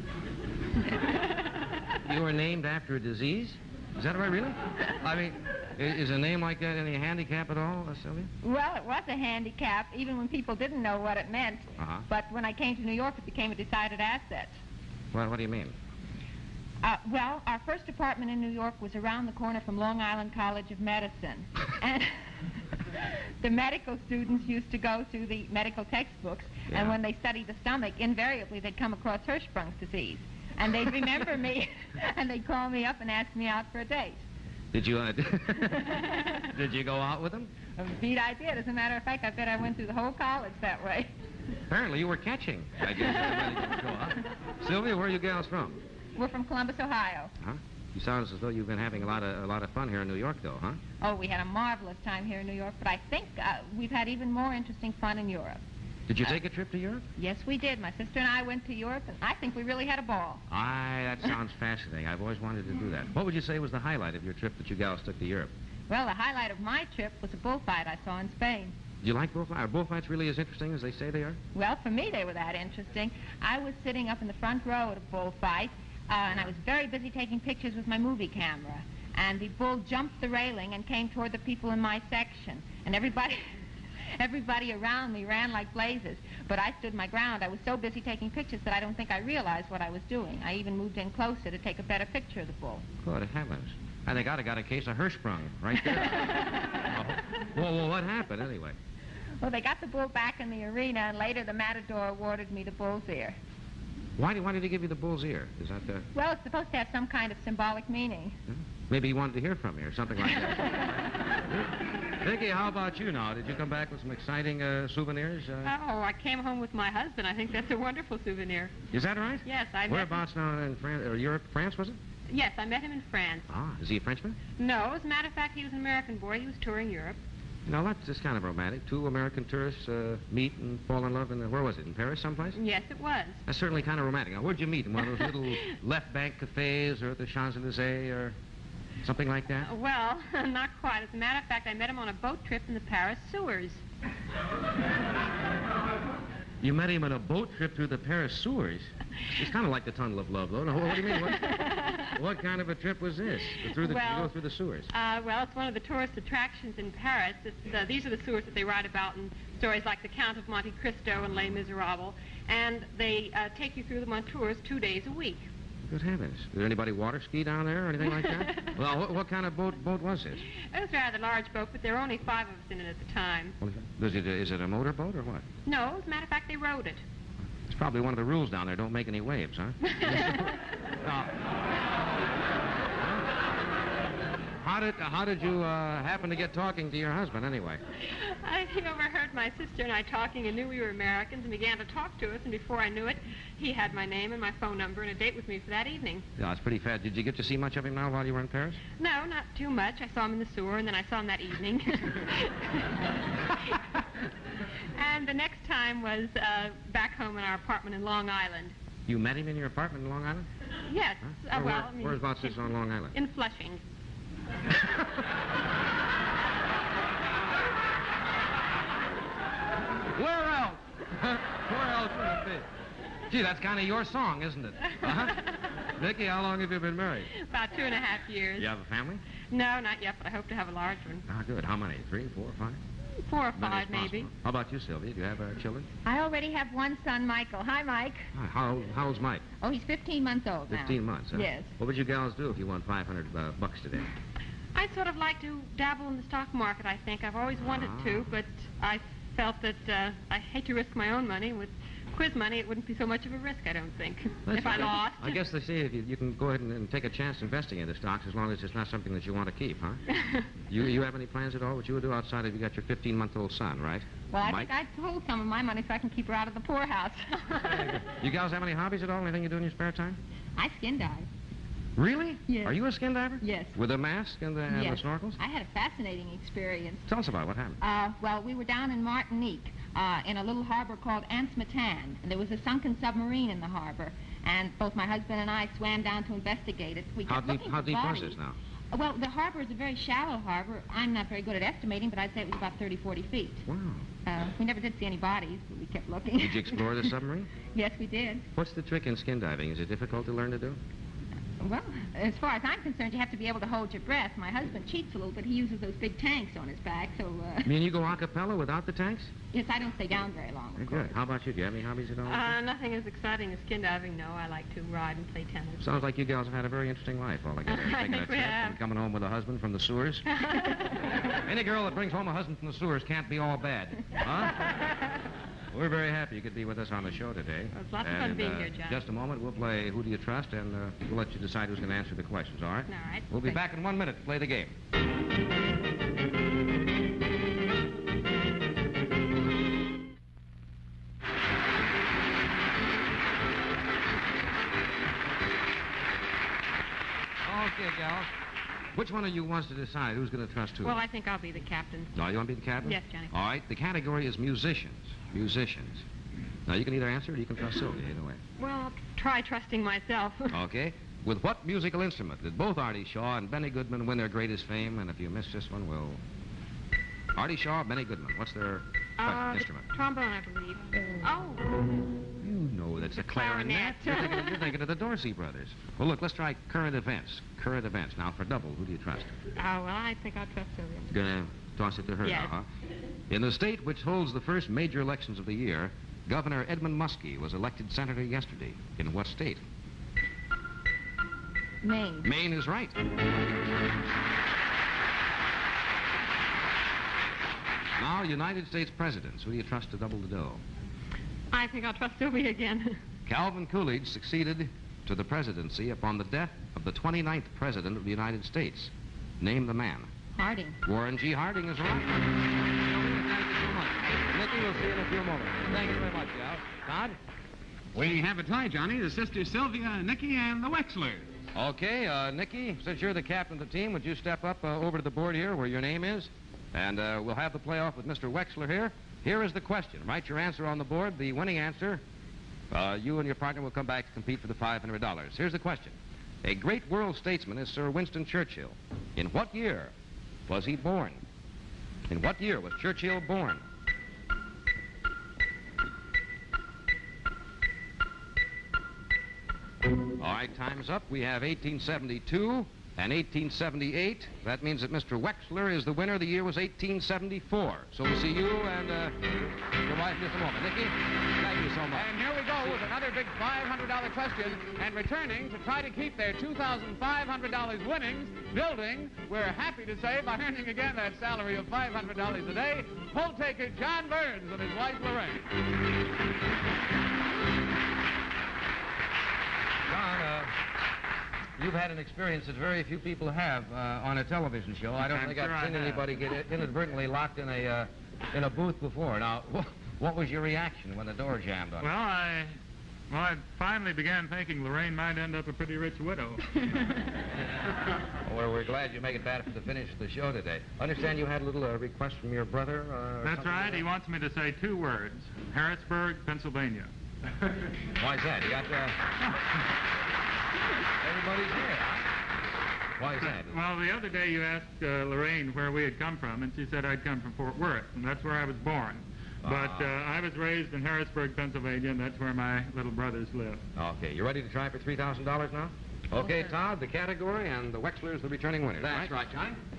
You were named after a disease? Is that right, really? I mean, is a name like that any handicap at all, uh, Sylvia? Well, it was a handicap, even when people didn't know what it meant. Uh-huh. But when I came to New York, it became a decided asset. Well, what do you mean? Uh, well, our first apartment in New York was around the corner from Long Island College of Medicine. And the medical students used to go through the medical textbooks, Yeah. and when they studied the stomach, invariably they'd come across Hirschsprung's disease. And they'd remember me, and they'd call me up and ask me out for a date. Did you uh, did you go out with them? Indeed, I did. As a matter of fact, I bet I went through the whole college that way. Apparently, you were catching. I guess. everybody can go out. Sylvia, where are you gals from? We're from Columbus, Ohio. Huh? You sound as though you've been having a lot of a lot of fun here in New York, though, huh? Oh, we had a marvelous time here in New York, but I think uh, we've had even more interesting fun in Europe. Did you take a trip to Europe? Yes, we did. My sister and I went to Europe, and I think we really had a ball. Aye, that sounds fascinating. I've always wanted to do that. What would you say was the highlight of your trip that you gals took to Europe? Well, the highlight of my trip was a bullfight I saw in Spain. Do you like bullfights? Are bullfights really as interesting as they say they are? Well, for me, they were that interesting. I was sitting up in the front row at a bullfight, uh, and I was very busy taking pictures with my movie camera. And the bull jumped the railing and came toward the people in my section. And everybody, everybody around me ran like blazes. But I stood my ground. I was so busy taking pictures that I don't think I realized what I was doing. I even moved in closer to take a better picture of the bull. Good heavens. I think I'd have got a case of Hirschsprung right there. oh. Well, well, what happened anyway? Well, they got the bull back in the arena, and later the matador awarded me the bull's ear. Why, did- why did he give you the bull's ear? Is that the... Well, it's supposed to have some kind of symbolic meaning. Maybe he wanted to hear from you or something like that? Vicky, how about you now? Did you come back with some exciting uh, souvenirs? Uh, Oh, I came home with my husband. I think that's a wonderful souvenir. is that right? Yes, I met Whereabouts now in France, or Europe? France, was it? Yes, I met him in France. Ah, is he a Frenchman? No, as a matter of fact, he was an American boy. He was touring Europe. Now, that's just kind of romantic. Two American tourists uh, meet and fall in love in, uh, where was it, in Paris someplace? Yes, it was. That's certainly kind of romantic. Now, where'd you meet? In one of those little left bank cafes or at the Champs-Élysées or something like that? Uh, Well, not quite. As a matter of fact, I met him on a boat trip in the Paris sewers. You met him on a boat trip through the Paris sewers. It's kind of like the Tunnel of Love, though. Now, what do you mean? What, what kind of a trip was this? Through the, Well- you go through the sewers. Uh, well, it's one of the tourist attractions in Paris. It's, uh, these are the sewers that they write about in stories like The Count of Monte Cristo and Les Miserables. And they uh, take you through them on tours two days a week. Good heavens. Is there anybody water ski down there or anything like that? well, what, what kind of boat boat was this? It was a rather large boat, but there were only five of us in it at the time. What is it? Is it, a, a motorboat or what? No, as a matter of fact, they rowed it. It's probably one of the rules down there. Don't make any waves, huh? did how did you uh, happen to get talking to your husband anyway? I he overheard my sister and I talking and knew we were Americans and began to talk to us. And before I knew it, he had my name and my phone number and a date with me for that evening. Yeah, it's pretty fat. Did you get to see much of him now while you were in Paris? No, not too much. I saw him in the sewer and then I saw him that evening. and the next time was uh, back home in our apartment in Long Island. You met him in your apartment in Long Island? Yes. Huh? Uh, well, where- I mean, whereabouts is on Long Island? in Flushing. Where else? Where else would it be? Gee, that's kind of your song, isn't it? Uh-huh. Vicky, how long have you been married? About two and a half years. You have a family? No, not yet, but I hope to have a large one. Ah, good. How many? Three, four, five? Four or five, maybe. How about you, Sylvia? Do you have uh, children? I already have one son, Michael. Hi, Mike. Ah, How, how old's Mike? Oh, he's 15 months old now. 15 months, huh? Yes. What would you gals do if you won 500 uh, bucks today? I'd sort of like to dabble in the stock market, I think. I've always wanted Ah. to, but I felt that uh, I hate to risk my own money. With quiz money, it wouldn't be so much of a risk, I don't think, if I lost. I guess they say if you, you can go ahead and, and take a chance investing in the stocks as long as it's not something that you want to keep, huh? you you have any plans at all? What you would do outside if you got your 15-month-old son, right? Well, I Mike? think I'd hold some of my money so I can keep her out of the poorhouse. You gals have any hobbies at all? Anything you do in your spare time? I skin dive. Really? Yes. Are you a skin diver? Yes. With a mask and the, and yes. the snorkels? I had a fascinating experience. Tell us about it. what happened. Uh, well, we were down in Martinique uh, in a little harbor called Anse-Mitan, and there was a sunken submarine in the harbor. And both my husband and I swam down to investigate it. We How kept deep, looking how deep was this now? Well, the harbor is a very shallow harbor. I'm not very good at estimating, but I'd say it was about 30, 40 feet. Wow. Uh, we never did see any bodies, but we kept looking. Did you explore the submarine? yes, we did. What's the trick in skin diving? Is it difficult to learn to do? Well, as far as I'm concerned, you have to be able to hold your breath. My husband cheats a little, but he uses those big tanks on his back, so, uh, You mean you go a cappella without the tanks? yes, I don't stay down very long, Very of course. good. How about you? Do you have any hobbies at all? Uh, nothing as exciting as skin diving, no. I like to ride and play tennis. Sounds like you gals have had a very interesting life altogether. I Taking a think we have. and coming home with a husband from the sewers. Any girl that brings home a husband from the sewers can't be all bad. Huh? We're very happy you could be with us on the show today. Well, it's lots of fun being uh, here, John. Just a moment, we'll play Who Do You Trust, and uh, we'll let you decide who's going to answer the questions, all right? All right. We'll be Thank back in one minute to play the game. Okay, gals. Which one of you wants to decide who's going to trust who? Well, I think I'll be the captain. No, you want to be the captain? Yes, Johnny. All right, the category is musicians. Musicians. Now, you can either answer or you can trust Sylvia, either way. Well, I'll try trusting myself. Okay? With what musical instrument did both Artie Shaw and Benny Goodman win their greatest fame? And if you miss this one, we'll... Artie Shaw, Benny Goodman, what's their Uh, the instrument? trombone, I believe. Oh, You know that's a clarinet. clarinet. You're thinking, of, you're thinking of the Dorsey brothers. Well, look, let's try current events. Current events. Now, for double, who do you trust? oh, well, I think I'll trust Sylvia. Gonna toss it to her Yes. now, huh? In the state which holds the first major elections of the year, Governor Edmund Muskie was elected senator yesterday. In what state? Maine. Maine is right. Now, United States presidents. Who do you trust to double the dough? I think I'll trust Sylvia again. Calvin Coolidge succeeded to the presidency upon the death of the 29th President of the United States. Name the man. Harding. Warren G. Harding is right. Thank you so much. Nicky, we'll see you in a few moments. Thank you very much, Al. Todd? We have a tie, Johnny. The sisters Sylvia, Nicky, and the Wexlers. Okay, uh, Nicky, since you're the captain of the team, would you step up uh, over to the board here where your name is? And uh, we'll have the playoff with Mr. Wexler here. Here is the question. Write your answer on the board. The winning answer, uh, you and your partner will come back to compete for the $500. Here's the question. A great world statesman is Sir Winston Churchill. In what year was he born? In what year was Churchill born? All right, time's up. We have 1872 and 1878. That means that Mr. Wexler is the winner. The year was 1874. So we'll see you and uh, your wife in just a moment. Nicky, thank you so much. And here we go with another big $500 question. And returning to try to keep their $2,500 winnings building, we're happy to say, by earning again that salary of $500 a day, poll taker John Burns and his wife Lorraine. John, uh, you've had an experience that very few people have uh, on a television show. I don't I'm think sure I've seen anybody get inadvertently locked in a uh, in a booth before. Now, wh- what was your reaction when the door jammed on you? Well, I, well, I finally began thinking Lorraine might end up a pretty rich widow. Well, we're glad you make it back to the finish of the show today. Understand you had a little uh, request from your brother? Uh, That's right. like He that? wants. wants me to say two words: Harrisburg, Pennsylvania. Why is that? You got. Uh... Everybody's here. Huh? Why is that? Well, the other day you asked uh, Lorraine where we had come from, and she said I'd come from Fort Worth, and that's where I was born. But Ah. uh, I was raised in Harrisburg, Pennsylvania, and that's where my little brothers live. Okay, you ready to try for three thousand dollars now? Okay, Todd, the category, and the Wexler's the returning winner. That's right, John.